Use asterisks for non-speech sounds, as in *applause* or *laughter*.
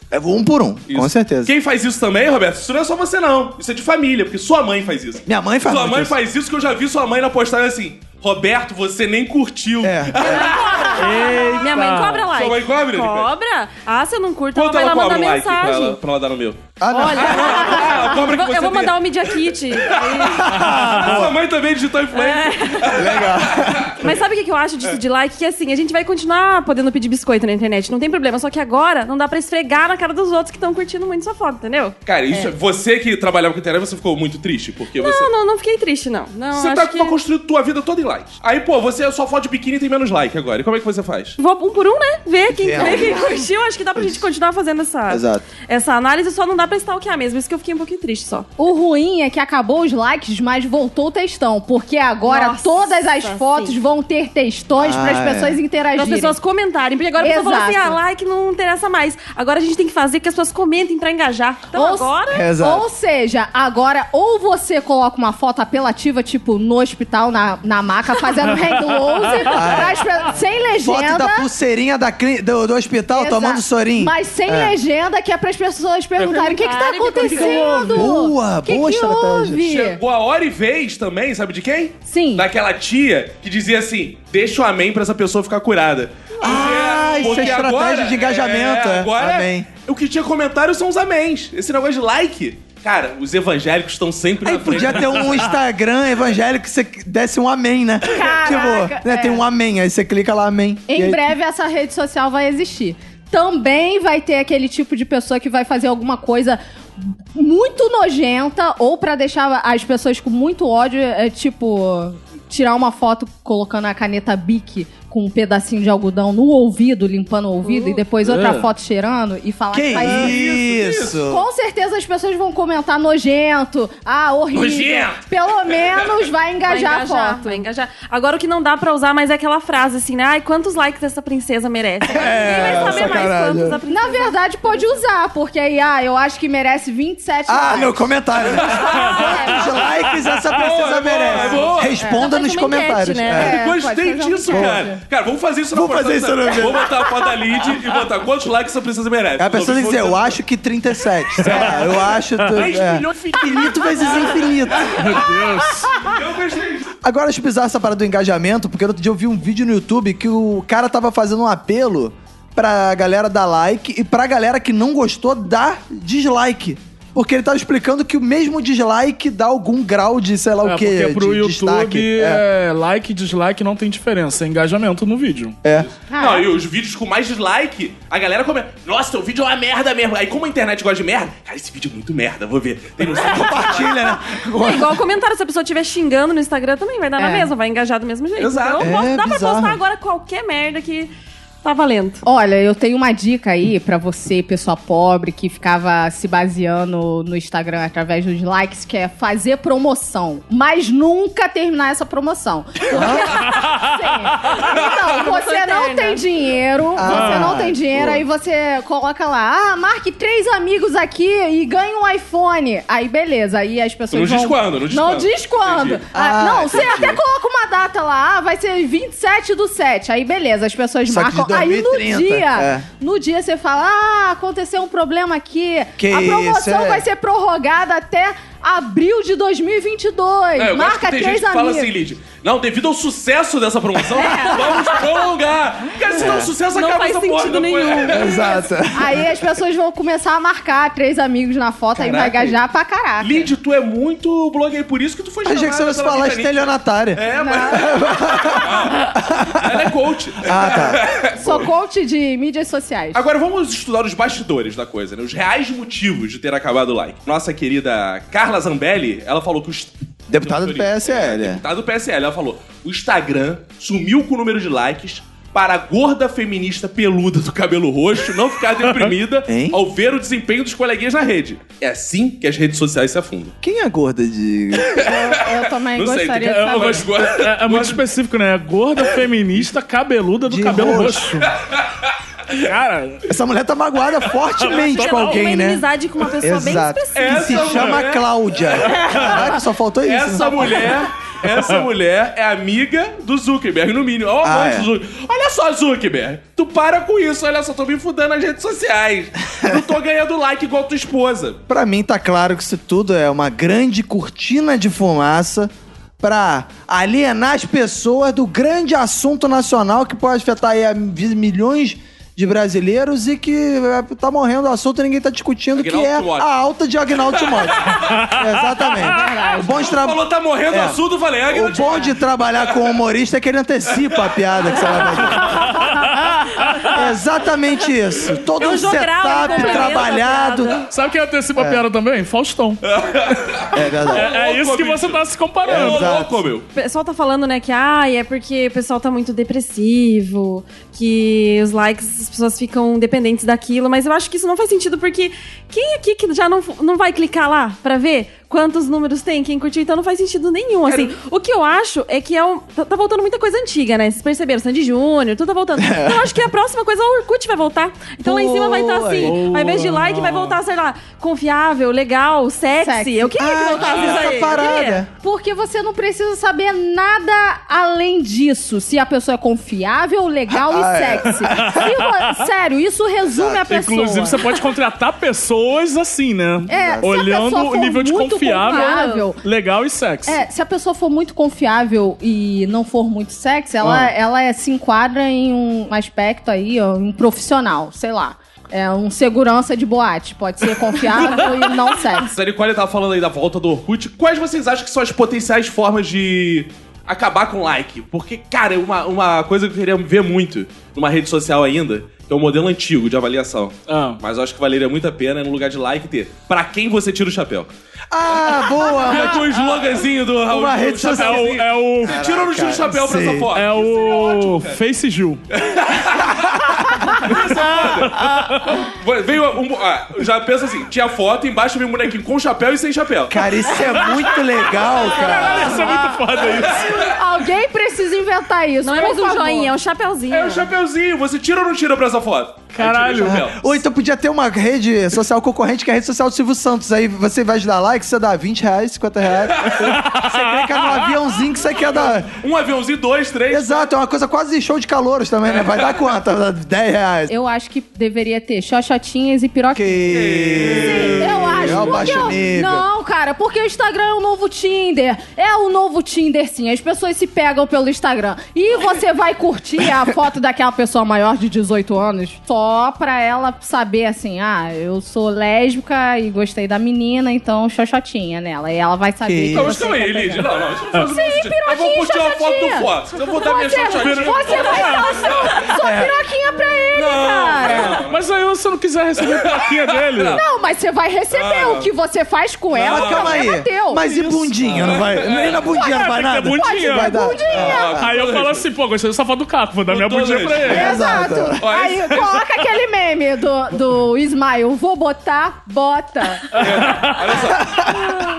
É um por um, com certeza. Quem faz isso também, Roberto? Isso não é só você, não. Isso é de família, porque sua mãe faz isso. Minha mãe faz Sua muito mãe isso. faz isso que eu já vi sua mãe na postagem assim. Roberto, você nem curtiu. É, é. Eita. Minha mãe cobra like. Ah. mãe cobra, Nicole? Cobra? Ah, se eu não curto, Quanto ela ela vai lá cobra mandar um like pra mensagem. ela, pra ela dar no meu? Ah, não. Olha, Ah, ela *laughs* cobra que você eu vou tem. mandar o *laughs* Media Kit. Ah, *laughs* sua mãe também é digital influencer. *laughs* Mas sabe o que que eu acho disso de like? Que assim, a gente vai continuar podendo pedir biscoito na internet, não tem problema. Só que agora não dá pra esfregar na cara dos outros que estão curtindo muito sua foto, entendeu? Cara, isso é. você que trabalhava com internet, você ficou muito triste, porque você... Não, não, não fiquei triste, não. não Você acho tá que... construindo tua vida toda em likes. Aí, pô, você é só foto de biquíni e tem menos like agora. E como é que você faz? Vou um por um, né? Ver quem, Real. ver quem curtiu. Acho que dá pra gente continuar fazendo essa, é? Exato. essa análise. Só não dá pra stalkear mesmo. Isso que eu fiquei um pouquinho triste só. O ruim é que acabou os likes, mas voltou o textão. Porque agora Nossa, todas as sim. fotos vão ter textões Ah, para as pessoas Para interagirem. as pessoas comentarem. Porque agora a pessoa fala assim, ah, Exato. like não interessa mais. Agora a gente tem que fazer que as pessoas comentem pra engajar. Então Ou- agora... é, Exato. Ou seja, agora ou você coloca uma foto apelativa, tipo, no hospital, na, na maca, *laughs* fazendo hand close, pras pe- sem Ah, é. Foto legenda. da pulseirinha da cli- do, do hospital Exato. tomando sorinho. Mas sem legenda, que é pras pessoas perguntarem o que, que tá Perguntarem, porque- acontecendo. Boa, O que boa que estratégia. houve? Chegou a hora e vez também, sabe de quem? Sim. Daquela tia que dizia assim: deixa o amém pra essa pessoa ficar curada. Ah, isso é estratégia de engajamento, é. Agora, Amém. o que tinha comentário são os améns. Esse negócio de like. Cara, os evangélicos estão sempre Aí na frente. podia ter um Instagram evangélico que você desse um amém, né? Caraca, tipo, né, tem é. um amém, aí você clica lá amém. E Em aí- breve essa rede social vai existir. Também vai ter aquele tipo de pessoa que vai fazer alguma coisa muito nojenta ou pra deixar as pessoas com muito ódio, é tipo tirar uma foto colocando a caneta Bic com um pedacinho de algodão no ouvido, limpando o ouvido e depois outra Uh. foto cheirando e falar Oh, é. Que que, faz isso? com certeza as pessoas vão comentar nojento, ah, horrível. Nojento. Pelo menos vai Vai engajar, a foto. vai engajar. Agora o que não dá pra usar mais é aquela frase assim, né? Ai, quantos likes essa princesa *laughs* merece? Ninguém vai saber mais É, sacanagem. quantos a princesa... Na verdade, pode usar, porque aí, ah, eu acho que merece 27 Ah, likes. no comentário. né? Quantos likes essa Boa, boa, princesa merece? boa. Responda É. nos Também tem uma comentários. enquete, né? É. É, Gostei pode fazer disso, uma cara. Cara, vamos fazer isso na Vamos fazer postagem. isso na Vamos botar a foto da Lid e botar quantos likes essa princesa merece. Aí A pessoa tem que dizer, eu acho que 37. sei lá, eu acho. tu- 3 é. milhões de Infinito vezes infinito. Meu Deus. Eu gostei disso. Agora acho bizarro essa parada do engajamento, porque outro dia eu vi um vídeo no YouTube que o cara tava fazendo um apelo pra galera dar like e pra galera que não gostou dar dislike. Porque ele tava explicando que o mesmo dislike dá algum grau de, sei lá É, o quê, porque pro de YouTube, destaque. É. é, like e dislike não tem diferença. É engajamento no vídeo. É. Não, e os vídeos com mais dislike, a galera comenta. Nossa, teu vídeo é uma merda mesmo. Aí, como a internet gosta de merda, cara, esse vídeo é muito merda, vou ver. Tem não sei *laughs* Compartilha, né? É igual comentário, se a pessoa estiver xingando no Instagram também vai dar na É. mesma, vai engajar do mesmo jeito. Exato. Então, É, posso- dá pra bizarro. postar agora qualquer merda que tá valendo. Olha, eu tenho uma dica aí pra você, pessoa pobre, que ficava se baseando no Instagram através dos likes, que é fazer promoção. Mas nunca terminar essa promoção. Porque- *laughs* Sim. Então, Ah. *laughs* você não tem Ah, dinheiro, você não tem dinheiro, aí você coloca lá, ah, marque três amigos aqui e ganhe um iPhone. Aí, beleza, aí as pessoas Não vão... diz quando, não diz Não quando. diz quando. Entendi. Ah, Ah, não, você até coloca uma data lá, ah, vai ser 27 do 7. Aí, beleza, as pessoas Só que de marcam. Aí no 2030, dia, é. no dia você fala: Ah, aconteceu um problema aqui. Que a isso, promoção é. vai ser prorrogada até abril de 2022. Não, É, eu gosto Marca que tem três gente que fala assim, amigos. Lid. Não, devido ao sucesso dessa promoção, vamos prolongar. Cara, se não é um sucesso, Não acaba faz essa porra. sentido não foi- nenhum. É. *laughs* Exato. Aí as pessoas vão começar a marcar três amigos na foto aí vai Caraca. engajar pra caraca. Lid, tu é muito blogueiro, por isso que tu foi Achei que você chamada fosse pela falar Rita Lee. estelionatária. É, mas... Não, Ela é coach. *laughs* Ah, tá. Sou coach de mídias sociais. Agora vamos estudar os bastidores da coisa, né? Os reais motivos de ter acabado o like. Nossa querida Carla Zambelli, ela falou que os. Deputada do PSL, é. Deputada Tá, do PSL, ela falou: o Instagram sumiu com o número de likes para a gorda feminista peluda do cabelo roxo não *laughs* ficar deprimida Hein? ao ver o desempenho dos coleguinhas na rede. É assim que as redes sociais se afundam. Quem é gorda de. Eu, eu também Não sei, gostaria tem de que- Eu saber. gosto- Mas- é, é muito específico, né? Gorda feminista cabeluda do De cabelo roxo. roxo. Cara, Essa mulher tá magoada fortemente com Uma alguém, né? inimizade com uma pessoa Exato. bem específica. Que se Essa chama mulher- Cláudia. Caraca, só faltou isso. Essa né? mulher, essa mulher é amiga do Zuckerberg, no mínimo. Ó, o Ah, amante é. do Zuckerberg. Olha só, Zuckerberg, tu para com isso, olha só, tô me fudando nas redes sociais. Não *laughs* tô ganhando like igual tua esposa. Pra mim tá claro que isso tudo é uma grande cortina de fumaça pra alienar as pessoas do grande assunto nacional que pode afetar aí a vi- milhões de brasileiros e que é, tá morrendo o assunto e ninguém tá discutindo, que Agnaldo é Timóteo. É a alta de *laughs* Agnaldo Timóteo. Exatamente. O bom de tra- Falou, tá morrendo É. assunto, eu falei, ah, o Guilherme, bom de trabalhar com humorista é que ele antecipa a piada que você vai fazer. *laughs* É Exatamente isso. Todo É um um jogral, ele setup complementa a trabalhado. piada. sabe quem antecipa a piada também? Faustão. É verdade. É, é isso que você tá se comparando. Ô, Exato. louco, meu. O pessoal tá falando, né, que ai, é porque o pessoal tá muito depressivo, que os likes, as pessoas ficam dependentes daquilo, mas eu acho que isso não faz sentido, porque quem aqui que já não, não vai clicar lá pra ver quantos números tem, quem curtiu, então não faz sentido nenhum, assim. O que eu acho é que é um, tá, tá voltando muita coisa antiga, né? Vocês perceberam, Sandy Júnior, tudo *laughs* tá voltando. Então eu acho que a próxima coisa, o Orkut vai voltar. Então lá em cima vai estar tá assim, ao invés de like, vai voltar, sei lá, confiável, legal, sexy. Sexy. Eu queria que Ah, tá voltasse tinha isso essa é? aí. eu parada. queria. Porque você não precisa saber nada além disso. Se a pessoa é confiável, legal Ah, e é. sexy. Se *laughs* vo- Sério, isso resume a pessoa. Inclusive, você pode contratar pessoas assim, né? É, se a Olhando pessoa for o nível de muito confiável, confiável- legal e sexy. É, se a pessoa for muito confiável e não for muito sexy, ela, ela é- se enquadra em um aspecto aí, ó, um profissional, sei lá. É um segurança de boate. Pode ser confiável e não sexy. Essa Nicole tava falando aí da volta do Orkut. Quais vocês acham que são as potenciais formas de acabar com like? Porque, cara, é uma, uma coisa que eu queria ver muito numa rede social ainda, que é o modelo antigo de avaliação. Ah. Mas eu acho que valeria muito a pena, é no lugar de like, ter pra quem você tira o chapéu. Ah, boa! É com o sloganzinho do Raul. Uma rede do É social. assim. o, chapéuzinho. é o, Você tira ou não tira o Caraca, chapéu pra essa sim. foto? é o Face Gil. Veio um- ah, já pensa assim, tinha foto, embaixo veio um bonequinho com chapéu e sem chapéu. Cara, isso é muito legal, cara. Isso é muito foda isso. Alguém precisa inventar isso. Não é por mais um favor. joinha, é um chapeuzinho. É o chapeuzinho, você tira ou não tira pra essa foto? Aí Caralho. tira o chapéu. Ou então podia ter uma rede social concorrente que é a rede social do Silvio Santos. Aí você vai dar like, você dá 20 reais, 50 reais. Você clica no aviãozinho que você quer dar. Um aviãozinho, dois, três. É. Exato, é uma coisa quase show de calouros também, né? Vai dar quanto? Dá 10 reais. Eu acho que deveria ter xoxotinhas e piroquinhas. Que... Eu acho. É o porque baixo eu- nível. Não, cara, porque o Instagram é o novo Tinder. É o novo Tinder, sim. As pessoas se pegam pelo Instagram. E você vai curtir a foto daquela pessoa maior de 18 anos só pra ela saber assim: ah, eu sou lésbica e gostei da menina, então xoxotinha nela. E ela vai saber. Que Que Não, mas você calma tá aí, pegando. Elidio. Não, não, isso não *laughs* faz o Sim, menor sentido. Eu vou piroquinha, curtir uma foto do chatinha. Fox. Eu vou dar minha É. Você, chatinha. você vai dar a sua, sua piroquinha pra ele, cara. Mas aí você não quiser receber a plaquinha dele. Não, mas você vai receber o que você faz com ela, Mas Ah, calma aí. é problema teu. Mas e bundinha, não vai? Nem na bundinha não vai Tem que ter nada? bundinha. Vai dar. *laughs* Bundinha. Aí eu falo assim, pô, gostei dessa foto do Caco, vou dar minha tô bundinha é doido. pra ele. Exato. Ah, Exato. Ó, Aí esse- coloca aquele meme do, do Ismael. Vou botar, bota.